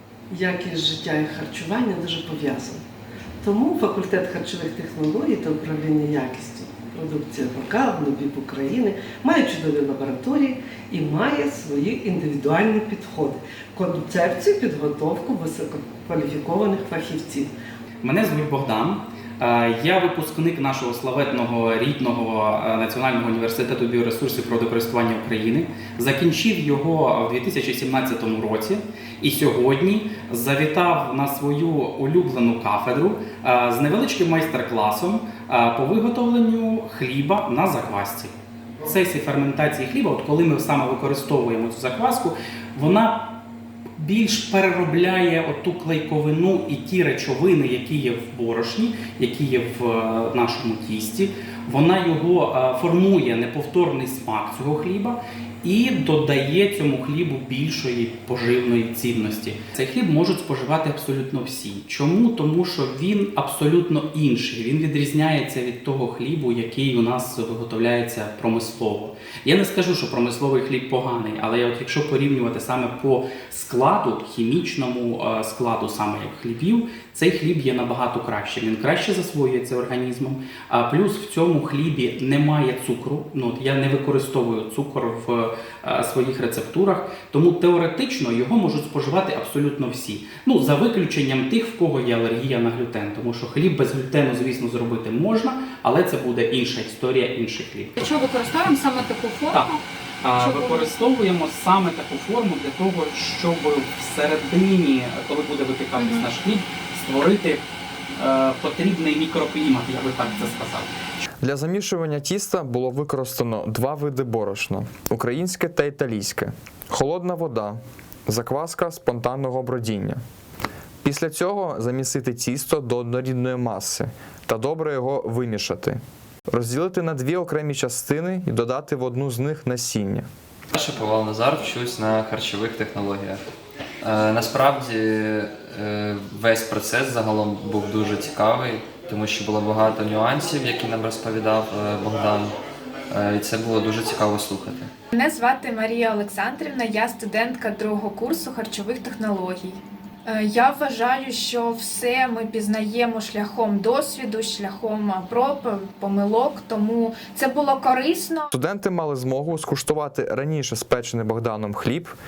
якість життя і харчування дуже пов'язані. Тому факультет харчових технологій та управління якістю продукції ВК НОБІП України має чудові лабораторії і має свої індивідуальні підходи, концепцію підготовку висококваліфікованих фахівців. Мене звуть Богдан. Е, Я випускник нашого славетного рідного е, Національного університету біоресурсів природокористування України. Закінчив його в 2017 році і сьогодні завітав на свою улюблену кафедру е, з невеличким майстер-класом по виготовленню хліба на заквасці. В процесі ферментації хліба, от коли ми саме використовуємо цю закваску, вона більш переробляє оту клейковину і ті речовини, які є в борошні, які є в е, нашому тісті. Вона його е, формує неповторний смак цього хліба і додає цьому хлібу більшої поживної цінності. Цей хліб можуть споживати абсолютно всі. Чому? Тому що він абсолютно інший. Він відрізняється від того хлібу, який у нас виготовляється промислово. Я не скажу, що промисловий хліб поганий, але от якщо порівнювати саме по складу, хімічному е, складу саме хлібів, цей хліб є набагато краще. Він краще засвоюється організмом. А плюс в цьому хлібі немає цукру. Ну от я не використовую цукор в своїх рецептурах, тому теоретично його можуть споживати абсолютно всі. Ну за виключенням тих, в кого є алергія на глютен, тому що хліб без глютену, звісно, зробити можна, але це буде інша історія, інший хліб. Якщо використовуємо саме таку форму, Так. Чому? Використовуємо саме таку форму для того, щоб всередині, коли буде випікатись Мгм. наш хліб, створити е, потрібний мікроклімат, я би так це сказав. Для замішування тіста було використано два види борошна українське та італійське, холодна вода, закваска спонтанного бродіння. Після цього замісити тісто до однорідної маси та добре його вимішати. Розділити на дві окремі частини і додати в одну з них насіння. Я Шиповал Назар вчусь на харчових технологіях. Е, насправді е, весь процес загалом був дуже цікавий, тому що було багато нюансів, які нам розповідав е, Богдан. Е, і це було дуже цікаво слухати. Мене звати Марія Олександрівна, я студентка другого курсу харчових технологій. Е, Я вважаю, що все ми пізнаємо шляхом досвіду, шляхом проб, помилок, тому це було корисно. Студенти мали змогу скуштувати раніше спечений Богданом хліб